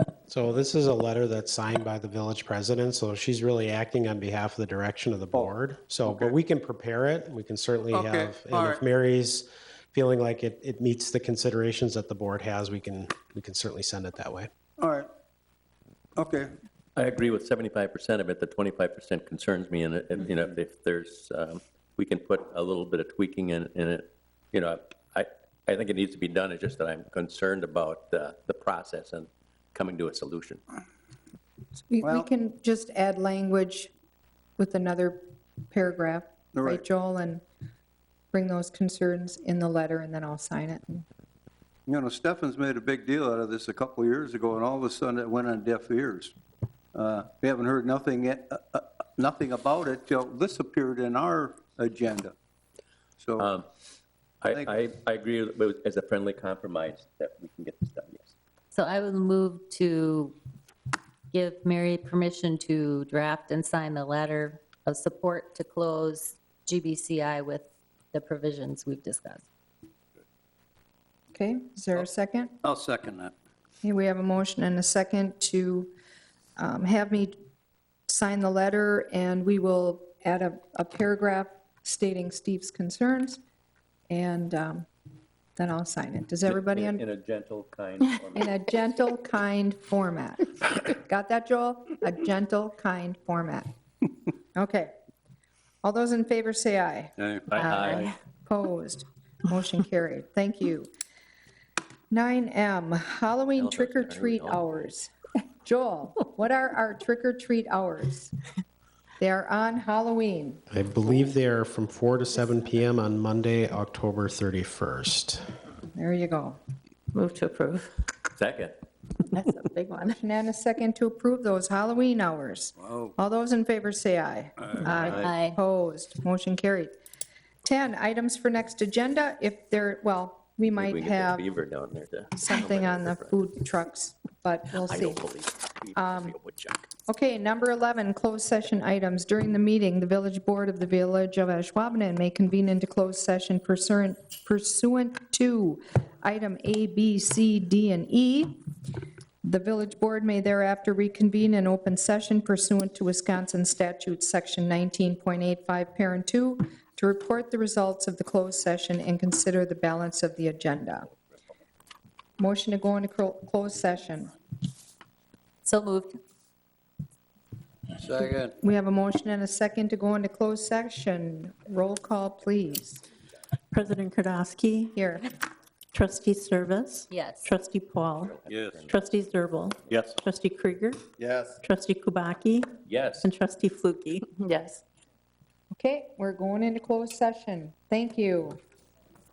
So this is a letter that's signed by the village president, so she's really acting on behalf of the direction of the board. So, but we can prepare it, we can certainly Oh, Okay, have, all and if right. Mary's feeling like it, it meets the considerations that the board has, we can, we can certainly send it that way. All right. Okay, I agree with 75% of it, the 25% concerns me, and, it- and, you know, if there's, um, we can put a little bit of tweaking in, in it, you know, I, I think it needs to be done, it's just that I'm concerned about the, the process and coming to a solution. We Well- we can just add language with another paragraph, right, Right. Joel? And bring those concerns in the letter, and then I'll sign it. And you know, Stefan's made a big deal out of this a couple of years ago, and all of a sudden it went on deaf ears. Uh, We haven't heard nothing, yet- uh, uh, nothing about it till this appeared in our agenda. So, I, Thank- I, I agree with, as a friendly compromise, that we can get this done, yes. So I would move to give Mary permission to draft and sign the letter of support to close GBCI with the provisions we've discussed. Okay, is Oh. there a second? I'll second that. Okay, we have a motion and a second to um, have me sign the letter, and we will add a a paragraph stating Steve's concerns, and um, then I'll sign it. Does everybody, In un- in a gentle, kind form. in a gentle, kind format. Got that, Joel? A gentle, kind format. Okay. All those in favor say aye. Aye. Opposed? Motion carried. Thank you. 9M, Halloween trick or treat hours. Joel, what are our trick or treat hours? They are on Halloween. I believe they are from four to seven PM on Monday, October 31st. There you go. Move to approve. Second. That's a big one. Motion and a second to approve those Halloween hours. All those in favor say aye. Aye. Opposed, motion carried. 10, items for next agenda, if there, well, Maybe we we might can get have the Beaver down there to. something on the food trucks, but we'll I see. don't believe. it. Um. Woodchuck. Okay, number 11, closed session items. During the meeting, the village board of the Village of Ashwaubenon may convene into closed session pursuant pursuant to item A, B, C, D, and E. The village board may thereafter reconvene in open session pursuant to Wisconsin Statute Section 19.85, Parent 2, to report the results of the closed session and consider the balance of the agenda. Motion to go into clo- closed session. So moved. Second. We have a motion and a second to go into closed session. Roll call, please. President Kardowski, Here. trustee Service, Yes. trustee Paul, Yes. trustee Zerbal, Yes. trustee Krieger, Yes. trustee Kubaki, Yes. and trustee Flukie. Yes. Okay, we're going into closed session. Thank you.